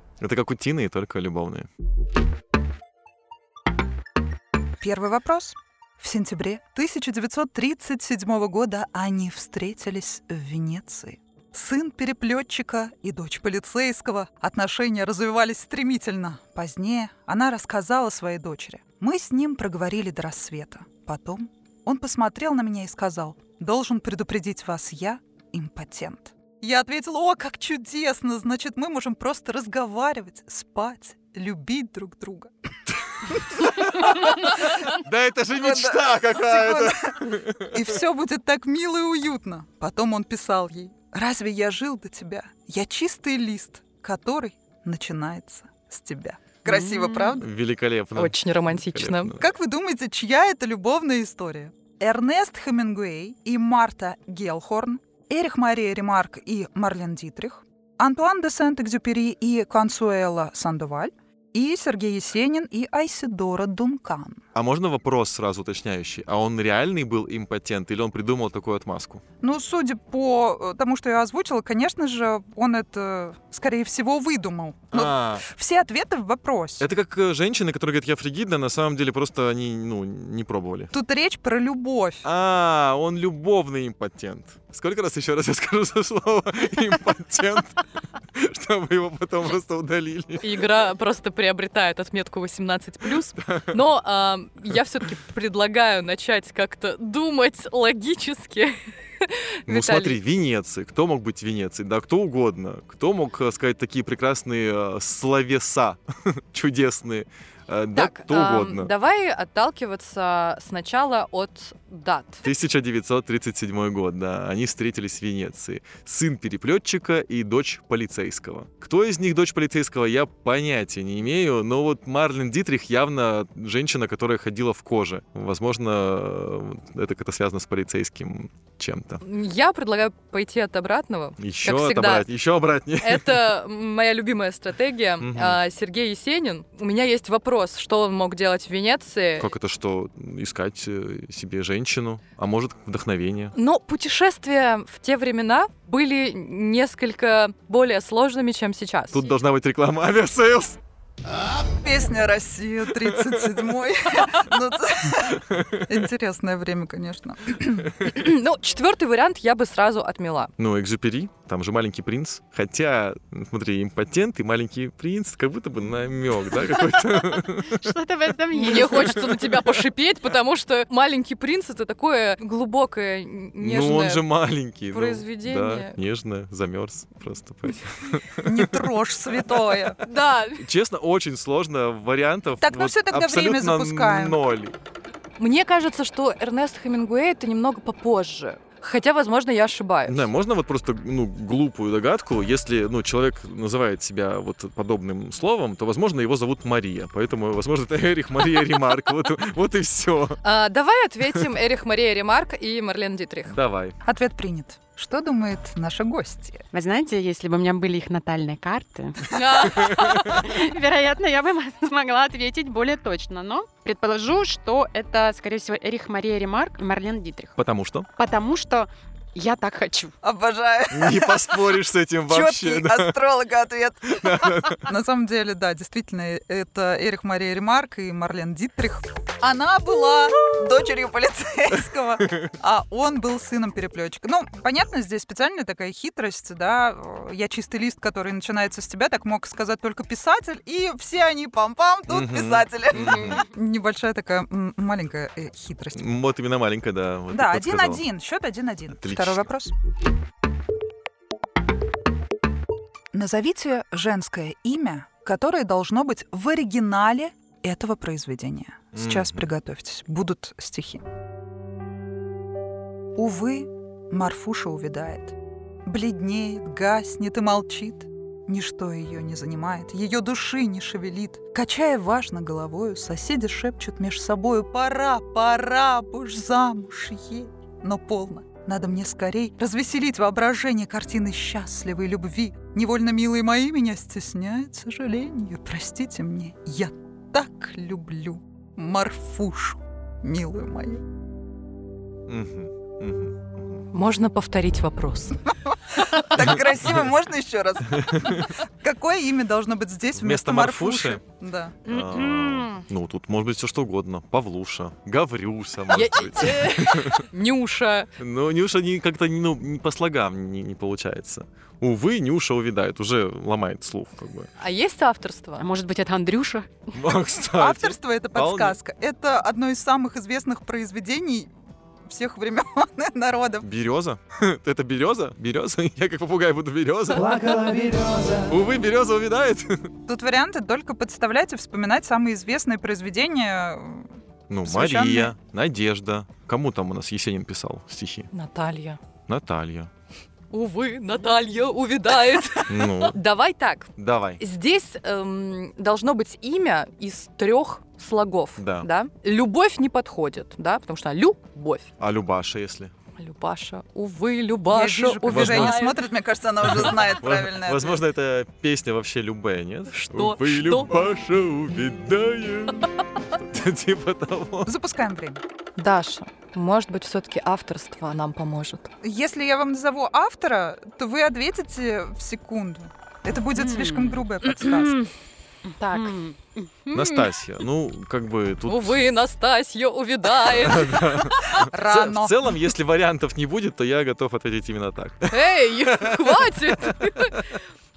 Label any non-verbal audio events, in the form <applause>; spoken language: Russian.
Это как утиные, только любовные. Первый вопрос. В сентябре 1937 года они встретились в Венеции. Сын переплетчика и дочь полицейского. Отношения развивались стремительно. Позднее она рассказала своей дочери. Мы с ним проговорили до рассвета. Потом он посмотрел на меня и сказал, «Должен предупредить вас я, импотент». Я ответила, «О, как чудесно! Значит, мы можем просто разговаривать, спать, любить друг друга». Да это же мечта Секунду. какая-то. И все будет так мило и уютно. Потом он писал ей. Разве я жил до тебя? Я чистый лист, который начинается с тебя. Красиво, М. правда? Великолепно. Очень романтично. Великолепно. Как вы думаете, чья это любовная история? Эрнест Хемингуэй и Марта Гелхорн, Эрих Мария Ремарк и Марлен Дитрих, Антуан де Сент-Экзюпери и Консуэла Сандоваль, и Сергей Есенин и Айсидора Дункан. А можно вопрос сразу уточняющий? А он реальный был импотент или он придумал такую отмазку? Ну, судя по э, тому, что я озвучила, конечно же, он это, скорее всего, выдумал. Но А, все ответы в вопросе. это как э, женщины, которые говорят, я фригидна, на самом деле просто они, ну, не пробовали. Тут речь про любовь. А, он любовный импотент. Сколько раз еще раз я скажу за слово <laughs> импотент, <laughs> чтобы его потом <laughs> просто удалили? Игра просто приобретает отметку <laughs> 18+. Но а, я все-таки предлагаю начать как-то думать логически. Ну Виталий. смотри, Венеция. Кто мог быть в Венеции? Да кто угодно. Кто мог э, сказать такие прекрасные э, словеса <laughs> чудесные? Э, Да, так, кто ам, угодно. давай отталкиваться сначала от дат. 1937 год, да, они встретились в Венеции. Сын переплетчика и дочь полицейского. Кто из них дочь полицейского, я понятия не имею, но вот Марлен Дитрих явно женщина, которая ходила в коже. Возможно, э, это как-то связано с полицейским чем-то. Я предлагаю пойти от <laughs> обратного. Еще Как всегда. отобрать, еще обратнее. Это моя любимая стратегия. Мгм. А, Сергей Есенин. У меня есть вопрос, что он мог делать в Венеции? Как это что? Искать э, себе женщину, а может вдохновение? Но путешествия в те времена были несколько более сложными, чем сейчас. Тут должна быть реклама <laughs> авиасейлс. Песня «Россия <laughs> 37-й». Ну, т- <laughs> Интересное время, конечно. <clears throat> Ну, четвертый вариант я бы сразу отмела. Ну, Экзюпери, там же маленький принц. Хотя, смотри, импотент и маленький принц, как будто бы намек, <laughs> да, какой-то. Что-то в этом Мне хочется на тебя пошипеть, потому что «Маленький принц» — это такое глубокое, н- нежное... Ну, он же маленький. ну, произведение. Да, нежно, замерз <laughs> просто. Не трожь святое. Да, Честно, очень сложно вариантов. Так, ну вот всё, тогда время абсолютно запускаем. Ноль. мне кажется, что Эрнест Хемингуэй — это немного попозже. Хотя, возможно, я ошибаюсь. Да, можно вот просто, ну, глупую догадку, если, ну, человек называет себя вот подобным словом, то, возможно, его зовут Мария, поэтому, возможно, это Эрих Мария Ремарк, вот, вот и <laughs> все. А, давай ответим Эрих Мария Ремарк и Марлен Дитрих. Давай. Ответ принят. Что думает наша гостья? Вы знаете, если бы у меня были их натальные карты, А, <laughs> вероятно, я бы <laughs> смогла ответить более точно. Но предположу, что это, скорее всего, Эрих Мария Ремарк и Марлен Дитрих. Потому что? Потому что я так хочу. Обожаю. Не поспоришь с этим вообще. Четкий да. астролога <laughs> ответ. На самом деле, да, действительно, это Эрих Мария Ремарк и Марлен Дитрих. Она была дочерью полицейского, а он был сыном переплетчика. Ну, понятно, здесь специальная такая хитрость, да, э, я чистый лист, который начинается с тебя, так мог сказать только писатель, и все они пам-пам, тут Мгм. писатели. Мгм. Небольшая такая м, маленькая э, хитрость. Вот именно маленькая, да. вот Да, ты подсказала. 1-1. Счет 1-1. Отлично. Второй вопрос. Назовите женское имя, которое должно быть в оригинале этого произведения. Сейчас Мгм. приготовьтесь. Будут стихи. Увы, Марфуша увядает. Бледнеет, гаснет и молчит. Ничто ее не занимает, ее души не шевелит. Качая важно головою, соседи шепчут меж собою «Пора, пора, будь замуж ей!» Но полно. Надо мне скорей развеселить воображение картины счастливой любви. Невольно, милые мои, меня стесняет сожалению. Простите мне, я так люблю Марфушу, милую <laughs> мою. Мгм, мгм, мгм. Можно повторить вопрос. Так красиво, можно еще <laughs> раз? Какое имя должно быть здесь вместо Вместо Марфуши? Марфуши? <laughs> Да. М-м. А, Ну, тут может быть все что угодно. Павлуша, Гаврюша, может Я- быть. Нюша. Но Нюша не, как-то ну, не по слогам не, не получается. Увы, Нюша увядает, уже ломает слух, как бы. А есть А авторство? может быть, это Андрюша? А, <laughs> кстати, Авторство — это вполне. подсказка. Это одно из самых известных произведений всех времен и народов. Береза? <laughs> Это береза? Береза? <laughs> Я как попугай буду береза. <laughs> Увы, береза увядает. Тут варианты только подставлять и вспоминать самые известные произведения. <laughs> Ну, Совершенно. Мария, Надежда. Кому там у нас Есенин писал стихи? Наталья. Наталья. Увы, Наталья увидает. Ну, <laughs> Давай так. давай. Здесь эм, должно быть имя из трех слогов. Да. Любовь не подходит, да, потому что любовь. А Любаша, если? Любаша, увы, Я Любаша, вижу, как увижу. Женя увидает. смотрит, мне кажется, она уже <laughs> <laughs> знает Во- правильное. Возможно, это песня вообще любая, нет? Что? Вы Что? Любаша увидает. <laughs> Типа того. Запускаем время. Даша, может быть, все-таки авторство нам поможет. Если я вам назову автора, то вы ответите в секунду. Это будет М. слишком грубая М-м. подсказка. Так. М. Настасья, ну, как бы тут... Увы, Настасья <laughs> увидает. В ц- Рано. В целом, если вариантов не будет, то я готов ответить именно так. Эй, хватит!